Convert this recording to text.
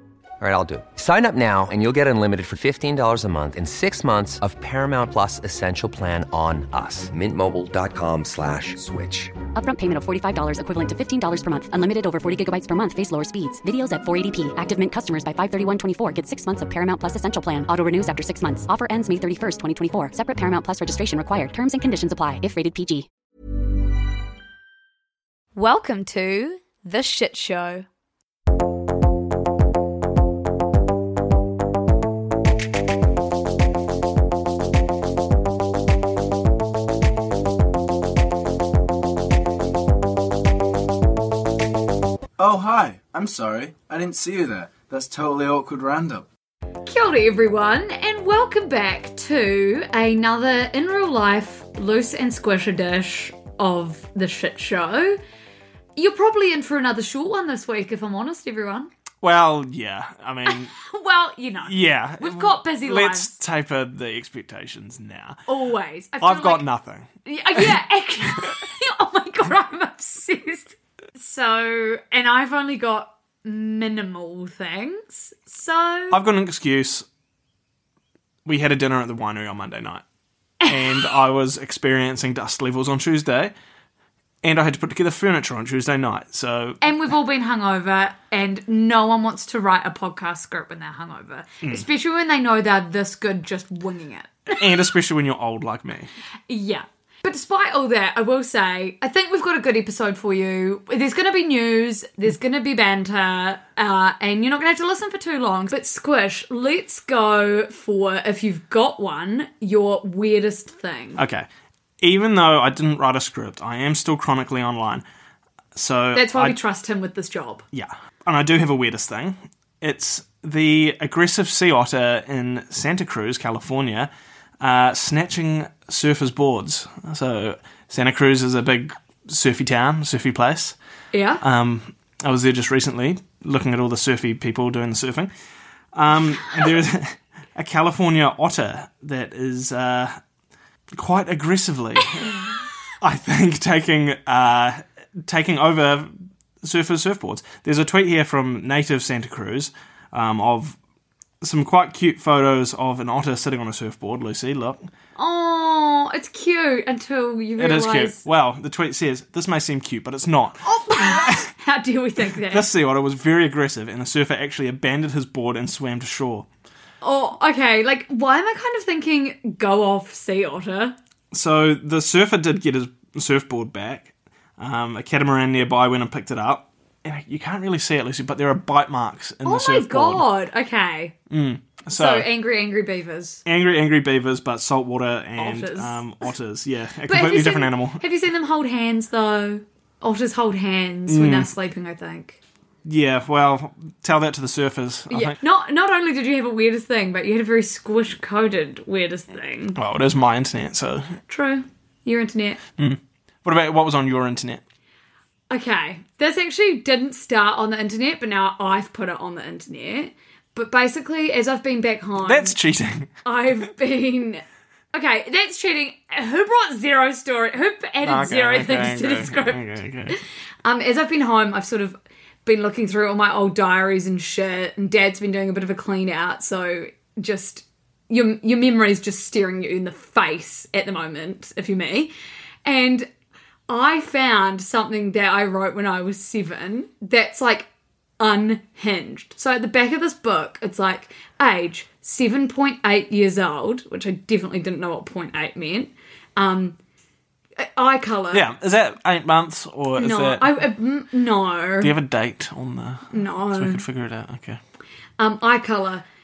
All right, I'll do. it. Sign up now and you'll get unlimited for $15 a month in six months of Paramount Plus Essential Plan on us. Mintmobile.com slash switch. Upfront payment of $45 equivalent to $15 per month. Unlimited over 40 gigabytes per month. Face lower speeds. Videos at 480p. Active Mint customers by 531.24 get six months of Paramount Plus Essential Plan. Auto renews after six months. Offer ends May 31st, 2024. Separate Paramount Plus registration required. Terms and conditions apply if rated PG. Welcome to The Shit Show. Oh, hi. I'm sorry. I didn't see you there. That's totally awkward random. Kia ora, everyone, and welcome back to another in real life loose and squishy dish of The Shit Show. You're probably in for another short one this week, if I'm honest, everyone. Well, yeah. I mean, Well, you know. yeah. We've got busy Let's lives. taper the expectations now. Always. I feel I've got like- nothing. Yeah, yeah actually. oh my god, I'm obsessed. So, and I've only got minimal things. So, I've got an excuse. We had a dinner at the winery on Monday night, and I was experiencing dust levels on Tuesday, and I had to put together furniture on Tuesday night. So And we've all been hungover, and no one wants to write a podcast script when they're hungover, especially when they know they're this good just winging it. and especially when you're old like me. Yeah. But despite all that, I will say, I think we've got a good episode for you. There's going to be news, there's going to be banter, uh, and you're not going to have to listen for too long. But Squish, let's go for, if you've got one, your weirdest thing. Okay. Even though I didn't write a script, I am still chronically online. So That's why I we trust him with this job. Yeah. And I do have a weirdest thing. It's the aggressive sea otter in Santa Cruz, California, uh, snatching surfers' boards. So Santa Cruz is a big surfy town, surfy place. Yeah? Um, I was there just recently, looking at all the surfy people doing the surfing. Um, and there is a California otter that is uh, quite aggressively, I think, taking uh, taking over surfers' surfboards. There's a tweet here from native Santa Cruz um, of some quite cute photos of an otter sitting on a surfboard. Lucy, look. oh, it's cute until you It realize. is cute. Well, the tweet says, this may seem cute, but it's not. How do we think that? This sea otter was very aggressive, and the surfer actually abandoned his board and swam to shore. Oh, okay. Like, why am I kind of thinking go off sea otter? So the surfer did get his surfboard back. Um, a catamaran nearby went and picked it up. And you can't really see it, Lucy, but there are bite marks in Oh the my surfboard. god. Okay. So, So, angry, angry beavers. angry, angry beavers, but saltwater and Otters. otters. Um, otters. Yeah, a But have completely you different seen- animal. Have you seen them hold hands though? Otters hold hands Hmm. when they're sleeping. I think. Yeah, well, tell that to the surfers. I Yeah. think. Not not only did you have a weirdest thing, but you had a very squish coded weirdest thing. Well, it is my internet, so. True. Your internet. What about what was on your internet? Okay, this actually didn't start on the internet, but now I've put it on the internet. But basically, as I've been back home, That's cheating. I've been. Okay, that's cheating. Who brought zero story? Who added Okay, zero okay, things to okay, the script? okay, okay. Um, as I've been home, I've sort of been looking through all my old diaries and shit, and Dad's been doing a bit of a clean out. So just your your memory's just staring you in the face at the moment, if you're me. And I found something that I wrote when I was seven. That's like unhinged. So at the back of this book, it's like age 7.8 years old, which I definitely didn't know what 0.8 meant. Um, eye color. Yeah, is that eight months or is No, that? I, uh, mm, no, do you have a date on the? So I no. could figure it out. Okay. Um, eye color,